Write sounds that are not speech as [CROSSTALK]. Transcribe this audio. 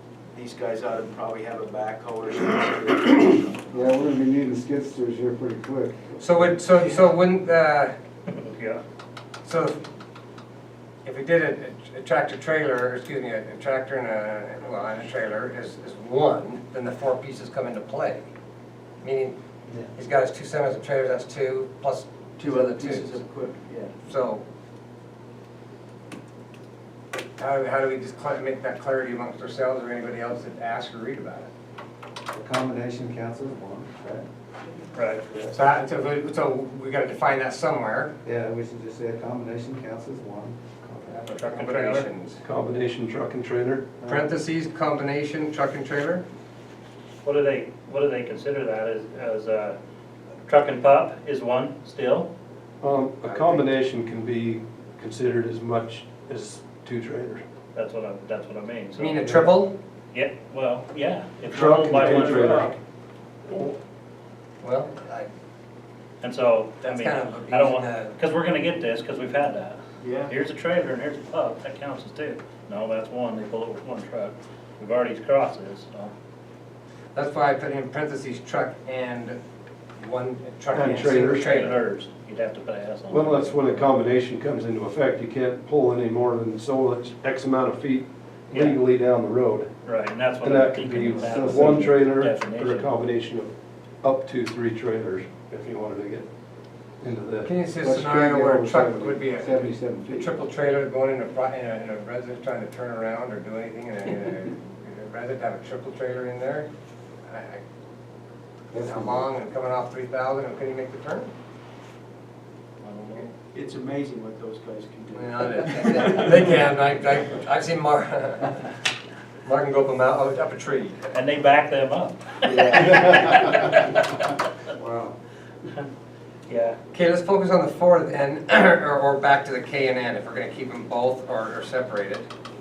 these guys ought to probably have a backhoe or something. Yeah, we're gonna be needing skid steers here pretty quick. So would, so, so wouldn't, uh, Yeah. so if- if we did a- a tractor trailer, excuse me, a tractor and a, well, and a trailer is, is one, then the four pieces come into play. Meaning, he's got his two semis and trailers, that's two, plus Two other pieces of equipment, yeah. So how, how do we just cla- make that clarity amongst ourselves or anybody else that asks or read about it? The combination counts as one, right? Right. So that, so we, so we gotta define that somewhere. Yeah, we should just say a combination counts as one. Truck and trailers. Combination truck and trailer. Parentheses, combination, truck and trailer? What do they, what do they consider that as, as uh truck and pup is one still? Um, a combination can be considered as much as two trailers. That's what I, that's what I mean, so. You mean a triple? Yeah, well, yeah. if Truck owned and by two one trailer. truck. Well, I- And so, I That's mean, kind of I don't abusing want, because we're gonna get this, because we've had that. Yeah. Here's a trailer and here's a pup, that counts as two. No, that's one, they pull it with one truck. We've already crossed this, so. that's why I put in parentheses, truck and one, truck And and trailer. trailer. Trailers, you'd have to pay us on. Well, that's when a combination comes into effect. You can't pull any more than so much, X amount of feet Yeah. legally down the road. Right, and that's what And I'm that could be thinking about. so one trailer or a Definition. combination of up to three trailers, if you wanted to get into Can that. you see a But you can't scenario get where a over truck 70 would be a Seventy-seven The feet. triple trailer going in a, pro- in a, in a residence trying to turn around or do anything, and a, in a resident have a triple trailer in there? I- I- That's How the- long and coming off three thousand, and couldn't he make the turn? I don't know. It's amazing what those guys can do. [LAUGHS] They can, I, I, I've seen Mark, [LAUGHS] Mark can go up a mount, up a tree. And they back them up. Wow. Yeah. Okay, let's focus on the fourth and, [CLEARS THROAT] or, or back to the K and N, if we're gonna keep them both or, or separated.